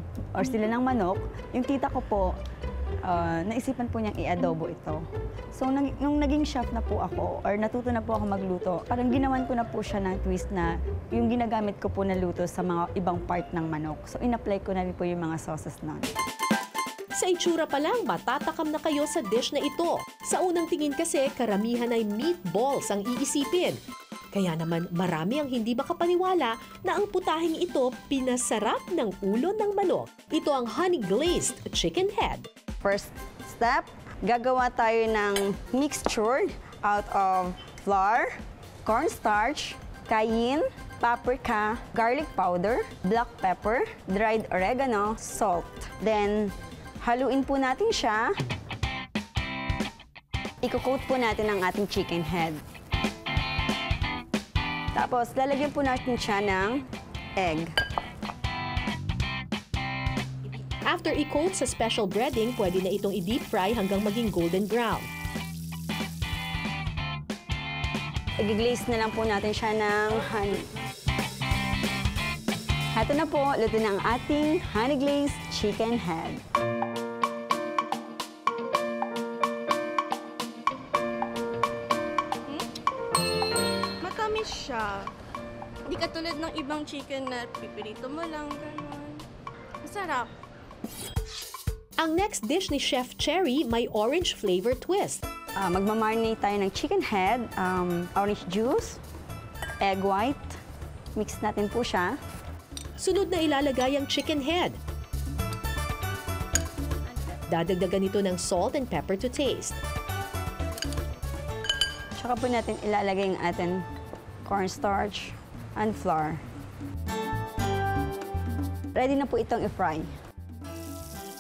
or sila ng manok, yung tita ko po, ah, naisipan po niyang i-adobo ito. So nang, nung naging chef na po ako, or natuto na po ako magluto, parang ginawan ko na po siya ng twist na yung ginagamit ko po na luto sa mga ibang part ng manok. So in-apply ko na rin po yung mga sauces nun. Sa itsura pa lang, matatakam na kayo sa dish na ito. Sa unang tingin kasi, karamihan ay meatballs ang iisipin. Kaya naman marami ang hindi makapaniwala na ang putahing ito pinasarap ng ulo ng manok. Ito ang honey glazed chicken head. First step, gagawa tayo ng mixture out of flour, cornstarch, cayenne, paprika, garlic powder, black pepper, dried oregano, salt. Then, haluin po natin siya. Iko-coat po natin ang ating chicken head. Tapos, lalagyan po natin siya ng egg. After i-coat sa special breading, pwede na itong i-deep fry hanggang maging golden brown. I-glaze na lang po natin siya ng honey. Ito na po, luto na ang ating honey glazed chicken head. Matamis siya. Hindi katulad ng ibang chicken na pipirito mo lang, gano'n. Masarap. Ang next dish ni Chef Cherry may orange flavor twist. Uh, magmamarinate tayo ng chicken head, um, orange juice, egg white. Mix natin po siya. Sunod na ilalagay ang chicken head. Dadagdagan ito ng salt and pepper to taste. Tsaka po natin ilalagay ang ating cornstarch and flour. Ready na po itong i-fry.